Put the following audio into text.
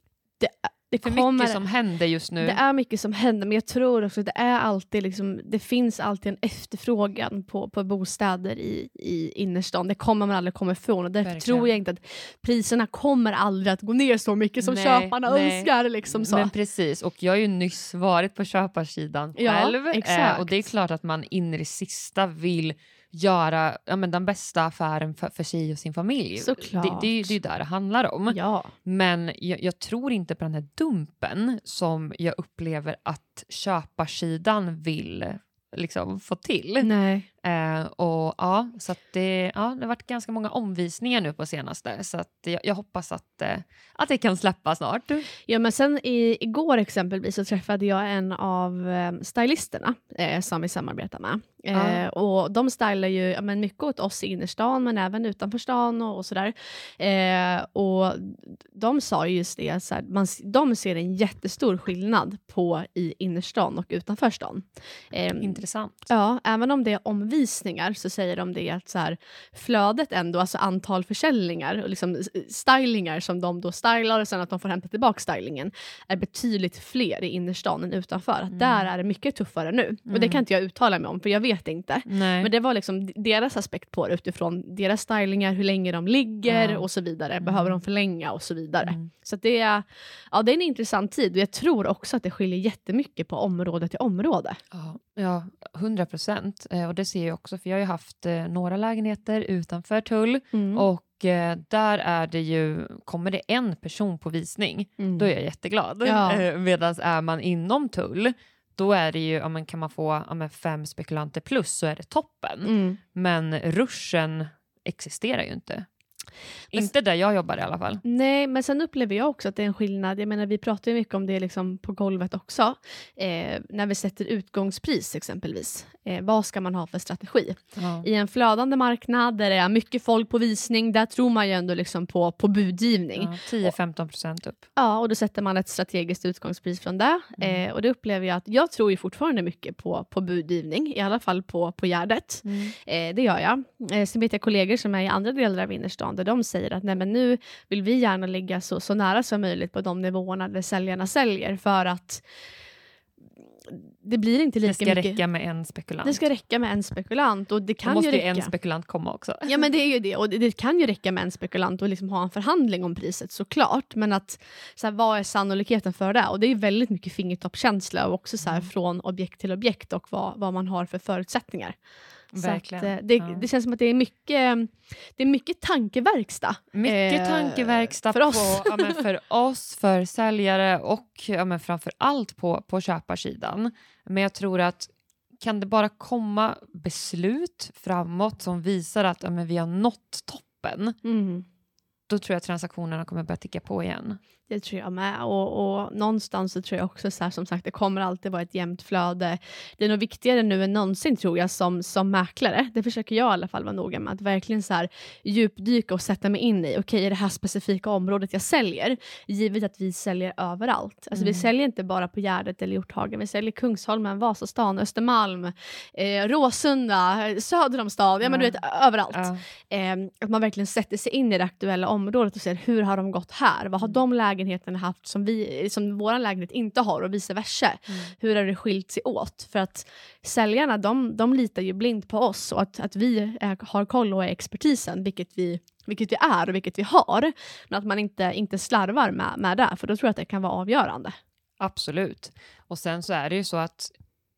det, det För kommer... mycket som händer just nu. Det är mycket som händer, men jag tror också att det, är alltid liksom, det finns alltid en efterfrågan på, på bostäder i, i innerstan. Det kommer man aldrig komma ifrån. Och därför Verkligen. tror jag inte att priserna kommer aldrig att gå ner så mycket som Nej, köparna nej. önskar. Liksom så. Men precis, och jag har ju nyss varit på köparsidan Ja, själv. eh, exakt. Och det är klart att man in i det sista vill göra ja, men den bästa affären för, för sig och sin familj. Såklart. Det, det, är ju- det är ju där det handlar om. ja. Men jag, jag tror inte på den här dumpen som jag upplever att köparsidan vill liksom, få till. Nej. Eh, och ja, så att det, ja, det har varit ganska många omvisningar nu på senaste så att jag, jag hoppas att, eh, att det kan släppa snart. Ja, men sen i, igår exempelvis så träffade jag en av eh, stylisterna eh, som vi samarbetar med. Eh, Ja. Och de stylar ju ja, men mycket åt oss i innerstan men även utanför stan och, och sådär. Eh, och de sa ju just det, så här, man, s- de ser en jättestor skillnad på i innerstan och utanför stan. Eh, Intressant. Ja, även om det är omvisningar så säger de det att så här, flödet ändå, alltså antal försäljningar och liksom s- stylingar som de då stylar och sen att de får hämta tillbaka stylingen är betydligt fler i innerstan än utanför. Att Mm. Där är det mycket tuffare nu. Och det Mm. kan inte jag uttala mig om för jag vet inte. Nej. Men det var liksom d- deras aspekt på det utifrån deras stylingar, hur länge de ligger Ja. och så vidare. Mm. Behöver de förlänga och så vidare. Mm. Så att det, är, ja, det är en intressant tid och jag tror också att det skiljer jättemycket på område till område. Ja, ja, 100 procent. Eh, Och det ser jag också, för jag har ju haft eh, några lägenheter utanför tull Mm. och eh, där är det ju, kommer det en person på visning, Mm. då är jag jätteglad. Ja. Medan är man inom tull, då är det ju, ja, men kan man få ja, men fem spekulanter plus så är det toppen. Mm. Men ruschen existerar ju inte. Men- Inte där jag jobbar i alla fall. Nej, men sen upplever jag också att det är en skillnad. Jag menar, vi pratar ju mycket om det liksom på golvet också. Eh, när vi sätter utgångspris exempelvis. Eh, vad ska man ha för strategi? Ja. I en flödande marknad där det är mycket folk på visning, där tror man ju ändå liksom på, på budgivning. Ja. Ja, 10-15 procent upp. och då sätter man ett strategiskt utgångspris från det. Mm. Eh, och det upplever jag att jag tror ju fortfarande mycket på, på budgivning, i alla fall på, på Gärdet. Eh, det gör jag. Eh, sen vet jag kollegor som är i andra delar av innerstan där de säger att Nej, men nu vill vi gärna ligga så, så nära som möjligt på de nivåerna där säljarna säljer för att det blir inte lika Det ska mycket. räcka med en spekulant. Det ska räcka med en spekulant och det Då kan måste ju ju räcka. en spekulant komma också. Ja men det är ju det och det, det kan ju räcka med en spekulant och liksom ha en förhandling om priset såklart men att så här, vad är sannolikheten för det och det är ju väldigt mycket fingertoppskänsla och också så här, Mm. från objekt till objekt och vad, vad man har för förutsättningar. Så Verkligen. Att, eh, det, Ja. det känns som att det är mycket, det är mycket tankeverkstad. Mycket Eh, tankeverkstad för oss. På, ja, men för oss, för säljare och ja, men framför allt på, på köparsidan. Men jag tror att kan det bara komma beslut framåt som visar att ja, men vi har nått toppen, Mm. då tror jag att transaktionerna kommer börja ticka på igen. Det tror jag med. Och, och någonstans så tror jag också så här, som sagt, det kommer alltid vara ett jämnt flöde. Det är nog viktigare nu än någonsin tror jag som, som mäklare. Det försöker jag i alla fall vara noga med. Att verkligen så här, djupdyka och sätta mig in i, okej är det här specifika området jag säljer? Givet att vi säljer överallt. Alltså vi Mm. säljer inte bara på Gärdet eller Hjorthagen. Vi säljer Kungsholmen, Vasastan, Östermalm, eh, Råsunda, eh, söder om stan. Ja men du Ja. vet överallt. Ja. Eh, att man verkligen sätter sig in i det aktuella området och ser hur har de gått här? Vad har Mm. de lägenheterna haft som, vi, som vår lägenhet inte har och vice versa? Hur har det skilt sig åt? För att säljarna de, de litar ju blint på oss och att, att vi är, har koll och är expertisen, vilket vi, vilket vi är och vilket vi har. Men att man inte, inte slarvar med, med det, för då tror jag att det kan vara avgörande. Absolut. Och sen så är det ju så att